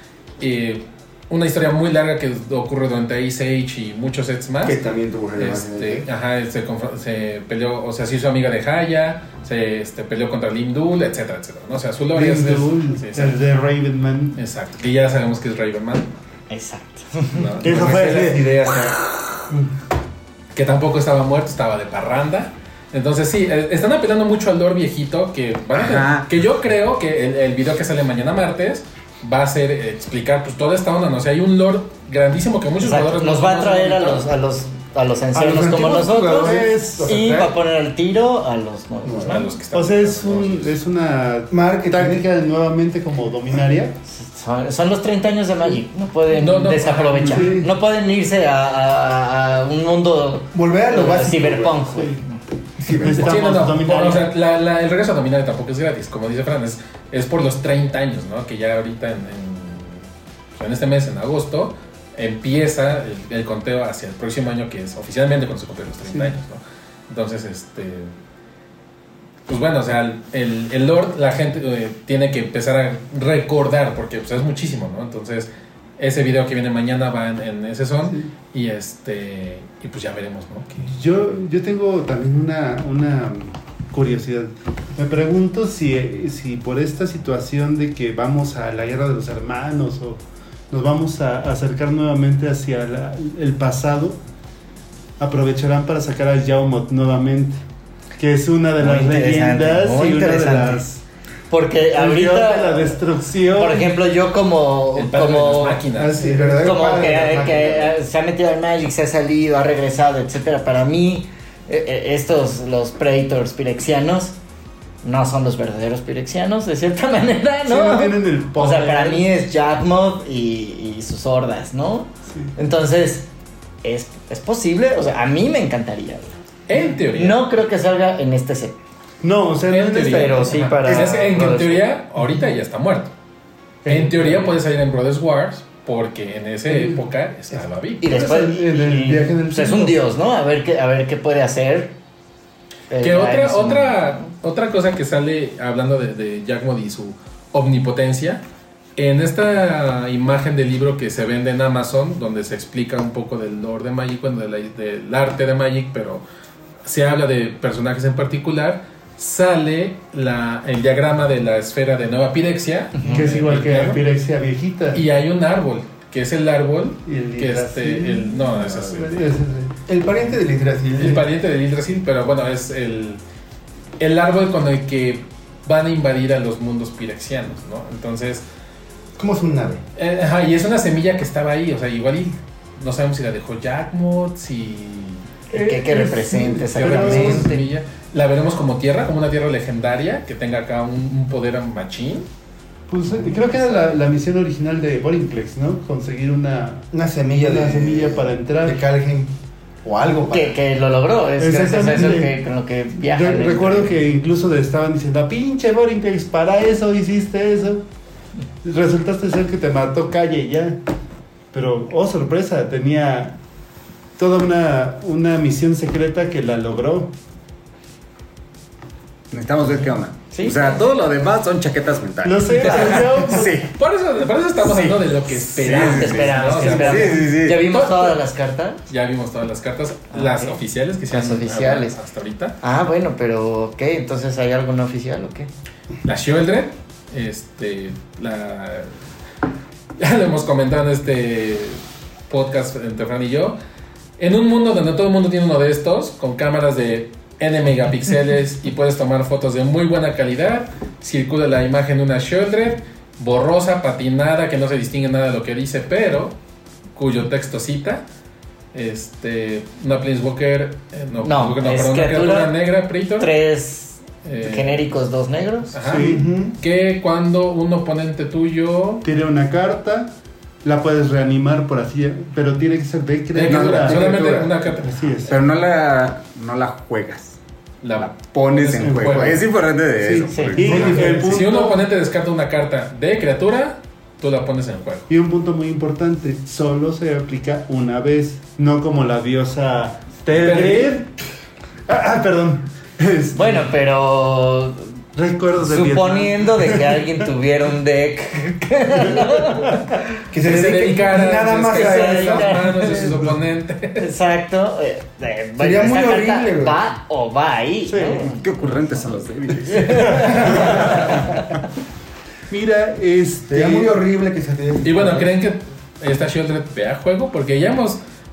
Eh, una historia muy larga que ocurre durante Ice Age y muchos sets más. Que también tuvo relevancia. Este, ajá, se, confro- se peleó, o sea, se hizo amiga de Haya, se este, peleó contra Lindul, etcétera, etcétera. ¿no? O sea, su lore es- Lim es- Dul, sí, sí. este el de Raven Man. Exacto, que ya sabemos que es Ravenman. Exacto. ¿no? Eso fue Esas así. ideas. que tampoco estaba muerto, estaba de parranda. Entonces sí, eh, están apelando mucho al lore viejito que, van a tener- Ajá. que yo creo que el, el video que sale mañana martes va a ser eh, explicar pues toda esta onda, ¿no? O sea, hay un lore grandísimo que muchos Exacto. jugadores Nos no va a traer a conocen. los, a los, a los ancianos antiguos como nosotros. jugadores, los Y atrae. va a poner al tiro a los nuevos. a los que están O sea, es, un, es una Marketing. táctica de nuevamente como dominaria. Son, son los 30 años de Magic. No pueden No, no, desaprovechar. sí. No pueden irse a, a- a un mundo Volver a lo de básico, cyberpunk, güey. Sí, no, Necesitamos no, dominaria. o sea, la- la- el regreso a Dominaria tampoco es gratis, como dice Fran, es, es por los 30 años, ¿no? Que ya ahorita en, en- o sea, en este mes, en agosto, empieza el, el conteo hacia el próximo año, que es oficialmente cuando se cumplen los 30 años, ¿no? Entonces, este... Pues bueno, o sea, el, el, el Lord la gente eh, tiene que empezar a recordar, porque pues, es muchísimo, ¿no? Entonces, ese video que viene mañana va en, en ese son, y este... Y pues ya veremos, ¿no? Que- Yo, yo tengo también una, una curiosidad. Me pregunto si, si por esta situación de que vamos a la guerra de los hermanos o nos vamos a acercar nuevamente hacia la- el pasado, aprovecharán para sacar a Yaumoth nuevamente, que es una de Muy las interesante, leyendas muy y una de interesante. las Porque El dios de la ahorita, destrucción. por ejemplo, yo como... El padre de como las máquinas. Ah, sí, el verdadero como padre que, de la máquina. que se ha metido en Magic, se ha salido, ha regresado, etcétera. Para mí, eh, eh, estos, los Predators pirexianos, no son los verdaderos pirexianos, de cierta manera, Sí, ¿no? no tienen el o sea, poder. para mí es Jackmod y, y sus hordas, ¿no? Sí. Entonces, ¿es, es posible, o sea, a mí me encantaría. güey. En teoría. No creo que salga en este set. No, o sea, no este En es de- teoría. pero sí Ajá. para- Es- es- en, Brothers. teoría, ahorita ya está muerto. En teoría puede salir en Brothers Wars porque en esa época estaba vivo. Y después. es el- el y- viaje del o sea, es tiempo. un dios, ¿no? A ver qué, a ver qué puede hacer. Eh, Que ya otra, es un- otra, otra cosa que sale hablando de, de Jack Mod y su omnipotencia, en esta imagen del libro que se vende en Amazon, donde se explica un poco del lore de Magic, bueno, de la- del arte de Magic, pero se habla de personajes en particular, sale la, el diagrama de la esfera de Nueva Pirexia Que es igual que la Claro. pirexia viejita. y hay un árbol, que es el árbol Y el que este, hidracil. el- no, ese es- Ese es el- El pariente del Yggdrasil. El pariente de Yggdrasil, pero bueno, es el, el árbol con el que van a invadir a los mundos pirexianos, ¿no? Entonces, ¿Cómo es un nave? eh, ajá, y es una semilla que estaba ahí, o sea, igual y no sabemos si la dejó Jackmot, si... Que, que Eh, represente si representa esa exactamente. semilla. La veremos como tierra, como una tierra legendaria, que tenga acá un, un poder machín. Pues eh, creo que era la, la misión original de Borinclex, ¿no? Conseguir una. Una semilla Una de. semilla para entrar. De Calgen. O algo para. Que, que lo logró, es gracias a eso Exactamente. que, con lo que Re- viaja. ¿no? recuerdo que incluso le estaban diciendo, "Ah, pinche Borinclex, para eso hiciste eso. Resultaste ser que te mató calle ya. Pero, oh sorpresa, tenía toda una, una misión secreta que la logró. Necesitamos ver qué onda. Sí. O sea, todo lo demás son chaquetas Lo Ah, mentales. sé, pero yo- Sí. Por eso, por eso estamos hablando de lo que esperamos. Que esperamos, ¿no? O que sea, esperamos. sí, sí, sí. Ya vimos Todo- todas las cartas. Ya vimos todas las cartas, las Ah, ok. oficiales que se Las han oficiales. hablado hasta ahorita. Ah, bueno, pero ¿qué? Entonces hay algo no oficial o qué? La Shieldred, este, la... Ya lo hemos comentado en este podcast entre Fran y yo. En un mundo donde todo el mundo tiene uno de estos, con cámaras de N megapíxeles y puedes tomar fotos de muy buena calidad, circula la imagen de una Shieldred, borrosa, patinada, que no se distingue nada de lo que dice, pero cuyo texto cita. Este, una Planeswalker, eh, no, No, Planeswalker, es perdón, una criatura criatura negra, Praetor. Tres eh, genéricos, dos negros. ah, ajá Sí. Ujú. que cuando un oponente tuyo Tiene una carta, la puedes reanimar por así, pero tiene que ser de Tiene que criatura. durar, de solamente criatura. una carta Así es. Pero no la, no la juegas. la Pones en juego. Es diferente de Sí, eso. sí. porque- Y el punto- si un oponente descarta una carta de criatura tú la pones en juego Y un punto muy importante, solo se aplica una vez, no como la diosa Telrid. Ah, ah, perdón. Este, Bueno, pero recuerdos de suponiendo de que alguien tuviera un deck Que se, dedique nada más a a dedique- eso. las manos de sus oponentes exacto, eh, eh, bueno, Sería muy esta carta horrible, güey. va o va ahí. Sí. ¿no? Qué ocurrentes son los débiles. Vietnam. Mira, este. Sería muy horrible que se te y bueno creen que esta Shieldred vea juego porque ya hemos